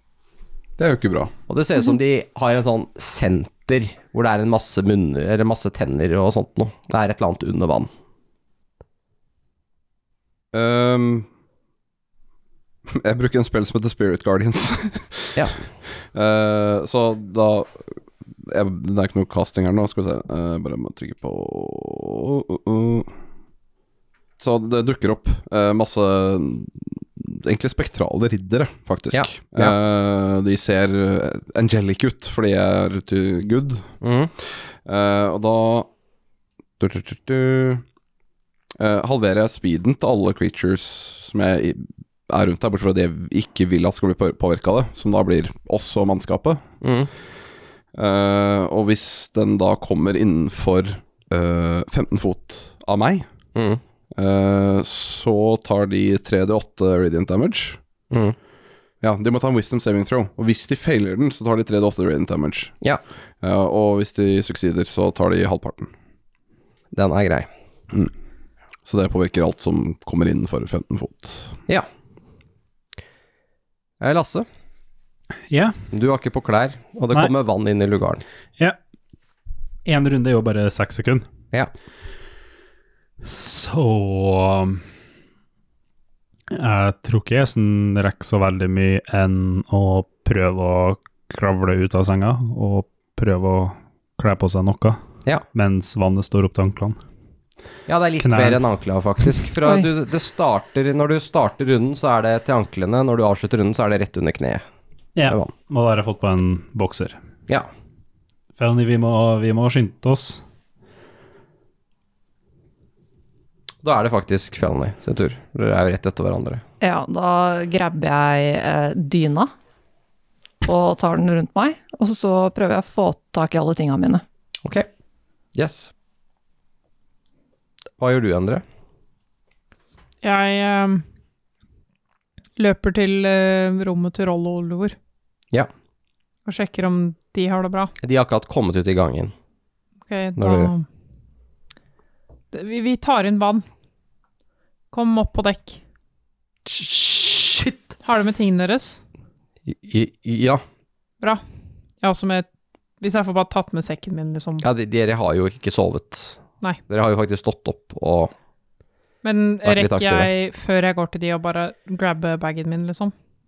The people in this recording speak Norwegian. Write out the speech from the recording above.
det er jo ikke bra. Og det ser ut som de har en sånn senter hvor det er en masse munner, eller masse tenner og sånt noe. Det er et eller annet under vann. Ehm, jeg bruker en spill som heter Spirit Guardians. Ja. Eh, så da jeg, Det er ikke noe casting her nå, skal vi se. Eh, bare må trykke på uh, Så det dukker opp eh, masse Egentlig spektrale riddere, faktisk. Ja, Eh, de ser eh, angelic ut, fordi jeg er ute i good. Eh, og da du, du, du, du. Eh, halverer jeg speeden til alle creatures som jeg i- er rundt her, bortsett fra at jeg ikke vil at skal bli påvirka av det, som da blir oss og mannskapet. Mm. Eh, og hvis den da kommer innenfor eh, 15 fot av meg, Mm. eh, så tar de 3D8 radiant damage. Mm. Ja, de må ta en wisdom saving throw, og hvis de failer den, så tar de 3D8 radiant damage. Ja. Eh, og hvis de succeeder, så tar de halvparten. Den er grei. Så det påvirker alt som kommer innenfor 15 fot. Eh, Lasse, Ja. du har ikke på klær, og det Nei. kommer vann inn i lugaren. Én runde er jo bare seks sekunder. Ja. Så um, Jeg tror ikke Esen rekker så veldig mye enn å prøve å kravle ut av senga og prøve å kle på seg noe Ja. mens vannet står opp til anklene. Ja, det er litt Knær. bedre enn ankla, faktisk. Fra Oi. du, det starter, når du starter runden, så er det til anklene. Når du avslutter runden, så er det rett under kneet. Ja. Det var- Og da har jeg fått på en bokser. Ja. Fanny, vi må, vi må skynde oss. Da er det faktisk Felny sin tur. Dere er jo rett etter hverandre. Ja, da grabber jeg eh, dyna og tar den rundt meg. Og så prøver jeg å få tak i alle tinga mine. Ok. Yes. Hva gjør du, Endre? Jeg ehm, løper til eh, rommet til Rollo og Oliver. Ja. Og sjekker om de har det bra. De har akkurat kommet ut i gangen. Ok, da Når Det- vi, vi tar inn vann. Kom opp på dekk. Shit! Har det med tingene deres? Ja. Jeg har også med Hvis jeg får bare tatt med sekken min, liksom. ja de, dere har jo ikke sovet. Nei. Dere har jo faktisk stått opp og Men Vært litt rekker jeg, før jeg går til de, å bare grabbe bagen min, liksom?